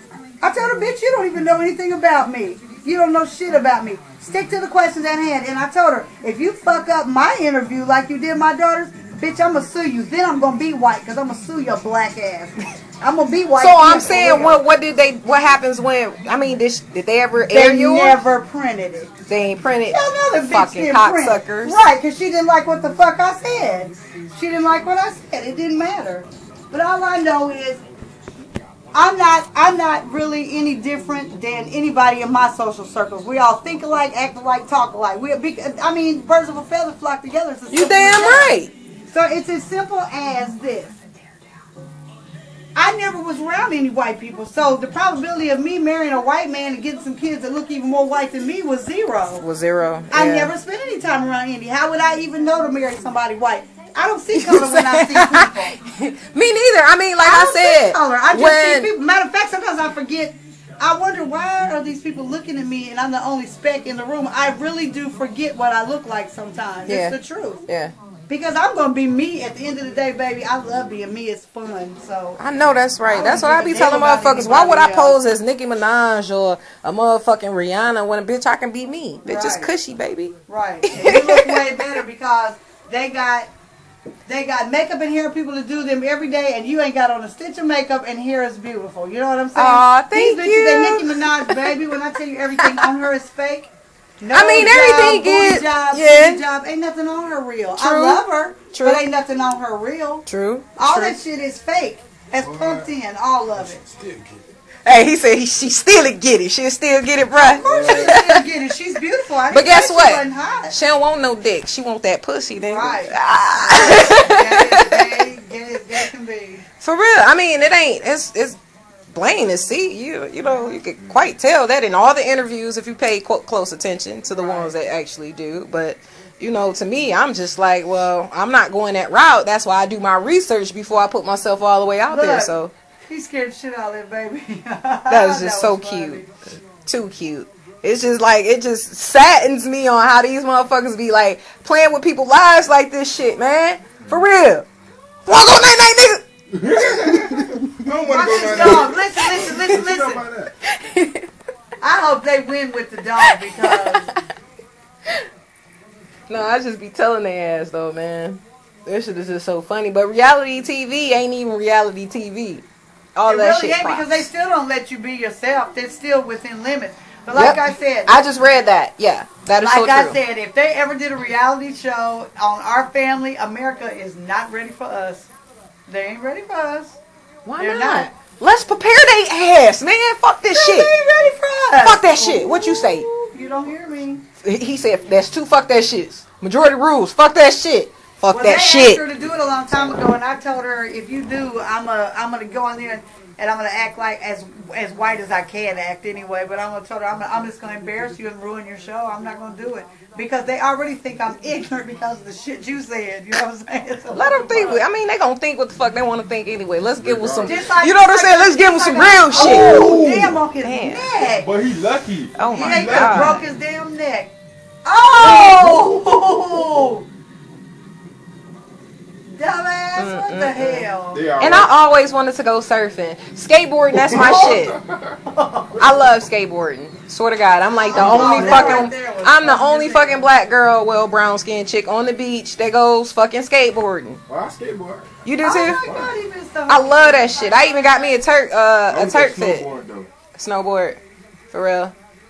I told her, bitch, you don't even know anything about me. You don't know shit about me. Stick to the questions at hand. And I told her, if you fuck up my interview like you did my daughter's, bitch, I'm to sue you. Then I'm going to be white because I'm to sue your black ass. I'm to be white. So I'm saying, what what did they? What happens when? I mean, did, did they ever air They yours? never printed it. They ain't printed. Another fucking cocksuckers. Right, because she didn't like what the fuck I said. She didn't like what I said. It didn't matter. But all I know is, I'm not I'm not really any different than anybody in my social circles. We all think alike, act alike, talk alike. We I mean, birds of a feather flock together. You damn right. So it's as simple as this. I never was around any white people, so the probability of me marrying a white man and getting some kids that look even more white than me was zero. Was zero. I never spent any time around any. How would I even know to marry somebody white? I don't see color when I see people. Me neither. I mean, like I, don't see said, color. I just when see people. Matter of fact, sometimes I forget. I wonder why are these people looking at me and I'm the only speck in the room. I really do forget what I look like sometimes. Yeah. It's the truth. yeah, Because I'm gonna be me at the end of the day, baby. I love being me. It's fun. So I know that's right. That's what I be telling motherfuckers. Why would I pose as Nicki Minaj or a motherfucking Rihanna when a bitch I can be me? Bitch is cushy, baby. right, you look way better because they got they got makeup and hair people to do them every day, and you ain't got on a stitch of makeup and hair is beautiful. You know what I'm saying? Aw, thank These bitches, you. That Nicki Minaj baby. When I tell you everything on her is fake. No I mean, job, everything booty is- job, yeah. booty job. Ain't nothing on her real. I love her, True. but ain't nothing on her real. True. All True. that shit is fake. That's pumped in, all of it. Hey, he said he, she still get it. She'll still get it, bruh. Of course she didn't get it. She's beautiful. I didn't But guess what? She wasn't hot. She don't want no dick. She want that pussy. Then. Right. Ah. gay, gay, gay, gay can be. For real. I mean, it ain't. It's it's plain to see. You you know you could quite tell that in all the interviews if you pay qu- close attention to the ones that actually do. But you know, to me, I'm just like, well, I'm not going that route. That's why I do my research before I put myself all the way out there. So He scared shit out of that baby. that was just so cute, too cute. It's just like it just saddens me on how these motherfuckers be like playing with people's lives like this shit, man. For real. Walk on that night, nigga. I don't want Watch to go this down dog. Listen, listen, listen, there. You know listen. I hope they win with the dog because No, I just be telling their ass though, man. This shit is just so funny. But reality TV ain't even reality TV. All it that really shit. ain't props. because they still don't let you be yourself. They're still within limits. But like Yep. I said, I just read that. Yeah, that is like so I said, if they ever did a reality show on our family, America is not ready for us. They ain't ready for us. Why they're not? not. Let's prepare they ass, man. Fuck this They shit. ain't ready for us. Fuck that shit. What you say? You don't hear me. He said that's two fuck that shits. Majority rules. Fuck that shit. Fuck Well, that they shit. asked her to do it a long time ago, and I told her if you do, I'm a, I'm gonna go in there and, and I'm gonna act like as as white as I can act anyway. But I'm gonna tell her I'm, gonna, I'm just gonna embarrass you and ruin your show. I'm not gonna do it because they already think I'm ignorant because of the shit you said. You know what I'm saying? So Let them think. I mean, they gonna think what the fuck they want to think anyway. Let's give them some. Like- You know what I'm saying? Let's give them some like real a- shit. Oh, damn on his Damn. neck. But he lucky. Oh my ain't gonna god. broke his damn neck. Oh! Dumbass, mm, what mm, the mm. hell? And I always wanted to go surfing. Skateboarding, that's my oh. shit. I love skateboarding. Swear to God, I'm like the Oh, only that right fucking there was I'm the fucking only insane. fucking black girl, well brown skinned chick on the beach that goes fucking skateboarding. Well, I skateboard. You do Oh too? my God, he so I love that shit. I even got me a Turk uh I a was Turk a fit snowboard, though. snowboard. For real.